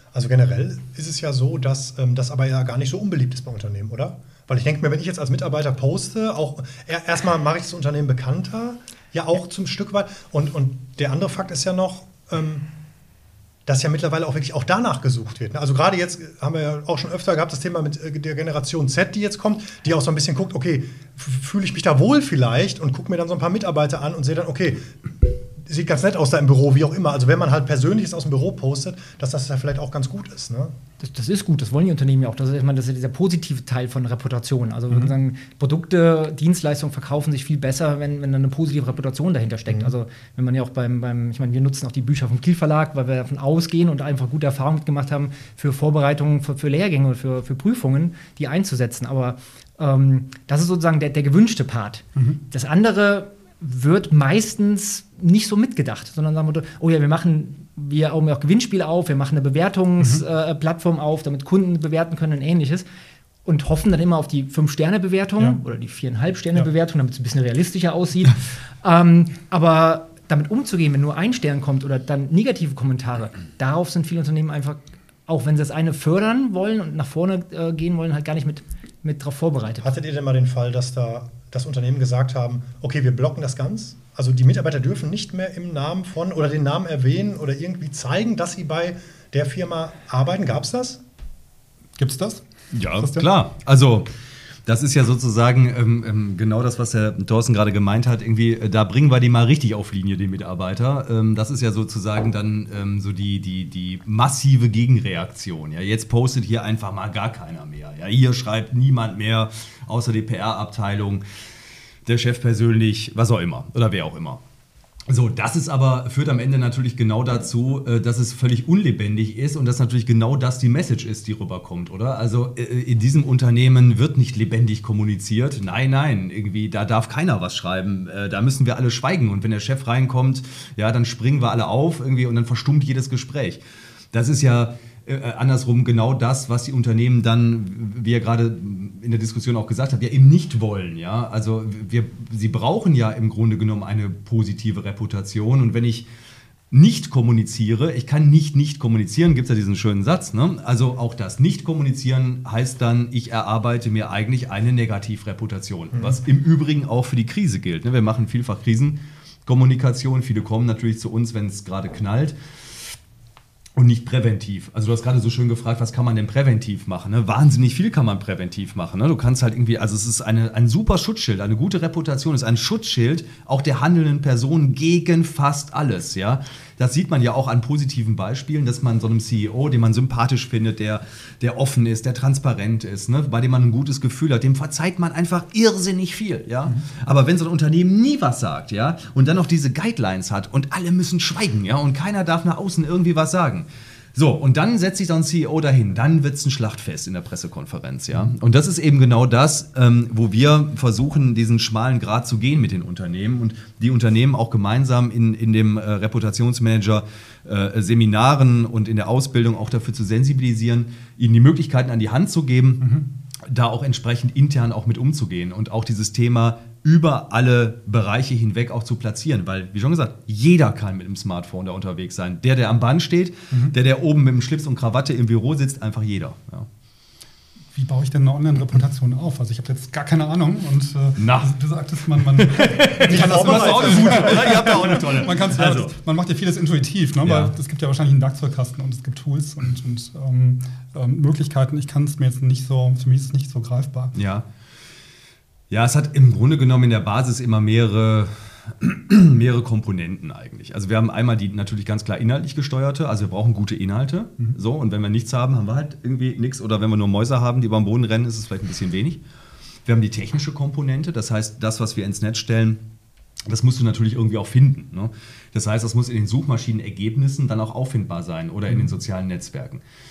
Also generell ist es ja so, dass ähm, das aber ja gar nicht so unbeliebt ist bei Unternehmen, oder? Weil ich denke mir, wenn ich jetzt als Mitarbeiter poste, auch erstmal mache ich das Unternehmen bekannter, ja auch zum Stück weit. Und, und der andere Fakt ist ja noch, ähm, dass ja mittlerweile auch wirklich auch danach gesucht wird. Ne? Also gerade jetzt haben wir ja auch schon öfter gehabt, das Thema mit äh, der Generation Z, die jetzt kommt, die auch so ein bisschen guckt, okay, fühle ich mich da wohl vielleicht und gucke mir dann so ein paar Mitarbeiter an und sehe dann, okay, sieht ganz nett aus da im Büro, wie auch immer. Also wenn man halt Persönliches aus dem Büro postet, dass das ja vielleicht auch ganz gut ist. Ne? Das, das, ist gut, das wollen die Unternehmen ja auch. Das ist, ich meine, das ist dieser positive Teil von Reputation. Also mhm. sagen, Produkte, Dienstleistungen verkaufen sich viel besser, wenn, wenn eine positive Reputation dahinter steckt. Mhm. Also wenn man ja auch beim, beim, ich meine, wir nutzen auch die Bücher vom Kiel Verlag, weil wir davon ausgehen und einfach gute Erfahrungen mitgemacht haben, für Vorbereitungen, für, für Lehrgänge und für, für Prüfungen, die einzusetzen. Aber ähm, das ist sozusagen der, der gewünschte Part. Mhm. Das andere wird meistens nicht so mitgedacht, sondern sagen wir, oh ja, wir machen wir auch Gewinnspiele auf, wir machen eine Bewertungsplattform mhm. äh, auf, damit Kunden bewerten können und ähnliches. Und hoffen dann immer auf die 5-Sterne-Bewertung ja. oder die 4,5-Sterne-Bewertung, damit es ein bisschen realistischer aussieht. ähm, aber damit umzugehen, wenn nur ein Stern kommt oder dann negative Kommentare, darauf sind viele Unternehmen einfach, auch wenn sie das eine fördern wollen und nach vorne äh, gehen wollen, halt gar nicht mit, mit darauf vorbereitet. Hattet ihr denn mal den Fall, dass da das Unternehmen gesagt haben, okay, wir blocken das ganz? Also die Mitarbeiter dürfen nicht mehr im Namen von oder den Namen erwähnen oder irgendwie zeigen, dass sie bei der Firma arbeiten. Gab es das? Gibt es das? Ja, klar. Also das ist ja sozusagen ähm, ähm, genau das, was Herr Thorsten gerade gemeint hat. Irgendwie, äh, da bringen wir die mal richtig auf Linie, die Mitarbeiter. Ähm, das ist ja sozusagen dann ähm, so die, die, die massive Gegenreaktion. Ja, jetzt postet hier einfach mal gar keiner mehr. Ja, hier schreibt niemand mehr, außer die PR-Abteilung, der Chef persönlich, was auch immer oder wer auch immer. So, das ist aber, führt am Ende natürlich genau dazu, äh, dass es völlig unlebendig ist und dass natürlich genau das die Message ist, die rüberkommt, oder? Also äh, in diesem Unternehmen wird nicht lebendig kommuniziert. Nein, nein, irgendwie, da darf keiner was schreiben. Äh, da müssen wir alle schweigen. Und wenn der Chef reinkommt, ja, dann springen wir alle auf irgendwie und dann verstummt jedes Gespräch. Das ist ja äh, andersrum genau das, was die Unternehmen dann, wie ihr gerade in der Diskussion auch gesagt habt, ja eben nicht wollen. Ja? Also wir, sie brauchen ja im Grunde genommen eine positive Reputation und wenn ich nicht kommuniziere, ich kann nicht nicht kommunizieren, gibt es ja diesen schönen Satz. Ne? Also auch das Nicht-Kommunizieren heißt dann, ich erarbeite mir eigentlich eine Negativreputation, mhm. was im Übrigen auch für die Krise gilt. Ne? Wir machen vielfach Krisenkommunikation, viele kommen natürlich zu uns, wenn es gerade knallt und nicht präventiv. Also du hast gerade so schön gefragt, was kann man denn präventiv machen? Ne? Wahnsinnig viel kann man präventiv machen. Ne? Du kannst halt irgendwie, also es ist eine, ein super Schutzschild, eine gute Reputation ist ein Schutzschild auch der handelnden Person gegen fast alles. Ja, das sieht man ja auch an positiven Beispielen, dass man so einem CEO, den man sympathisch findet, der, der offen ist, der transparent ist, ne? bei dem man ein gutes Gefühl hat, dem verzeiht man einfach irrsinnig viel. Ja, mhm. aber wenn so ein Unternehmen nie was sagt, ja, und dann noch diese Guidelines hat und alle müssen schweigen, ja, und keiner darf nach außen irgendwie was sagen so, und dann setzt sich so ein CEO dahin. Dann wird es ein Schlachtfest in der Pressekonferenz, ja. Und das ist eben genau das, ähm, wo wir versuchen, diesen schmalen Grad zu gehen mit den Unternehmen und die Unternehmen auch gemeinsam in, in dem äh, Reputationsmanager äh, Seminaren und in der Ausbildung auch dafür zu sensibilisieren, ihnen die Möglichkeiten an die Hand zu geben. Mhm da auch entsprechend intern auch mit umzugehen und auch dieses Thema über alle Bereiche hinweg auch zu platzieren. Weil, wie schon gesagt, jeder kann mit dem Smartphone da unterwegs sein. Der, der am Band steht, mhm. der, der oben mit dem Schlips und Krawatte im Büro sitzt, einfach jeder. Ja. Wie baue ich denn eine Online-Reputation auf? Also ich habe jetzt gar keine Ahnung und äh, Na. du sagtest, man, man kann das immer auch eine gute, oder? Ihr habt ja auch eine tolle. Man, kann's, also. man macht ja vieles intuitiv, ne? Ja. weil es gibt ja wahrscheinlich einen Werkzeugkasten und es gibt Tools und, und ähm, ähm, Möglichkeiten. Ich kann es mir jetzt nicht so, für mich ist es nicht so greifbar. Ja. Ja, es hat im Grunde genommen in der Basis immer mehrere mehrere Komponenten eigentlich. Also wir haben einmal die natürlich ganz klar inhaltlich gesteuerte, also wir brauchen gute Inhalte. Mhm. So, und wenn wir nichts haben, haben wir halt irgendwie nichts. Oder wenn wir nur Mäuse haben, die über den Boden rennen, ist es vielleicht ein bisschen wenig. Wir haben die technische Komponente, das heißt, das, was wir ins Netz stellen, das musst du natürlich irgendwie auch finden. Ne? Das heißt, das muss in den Suchmaschinenergebnissen dann auch auffindbar sein oder in den sozialen Netzwerken.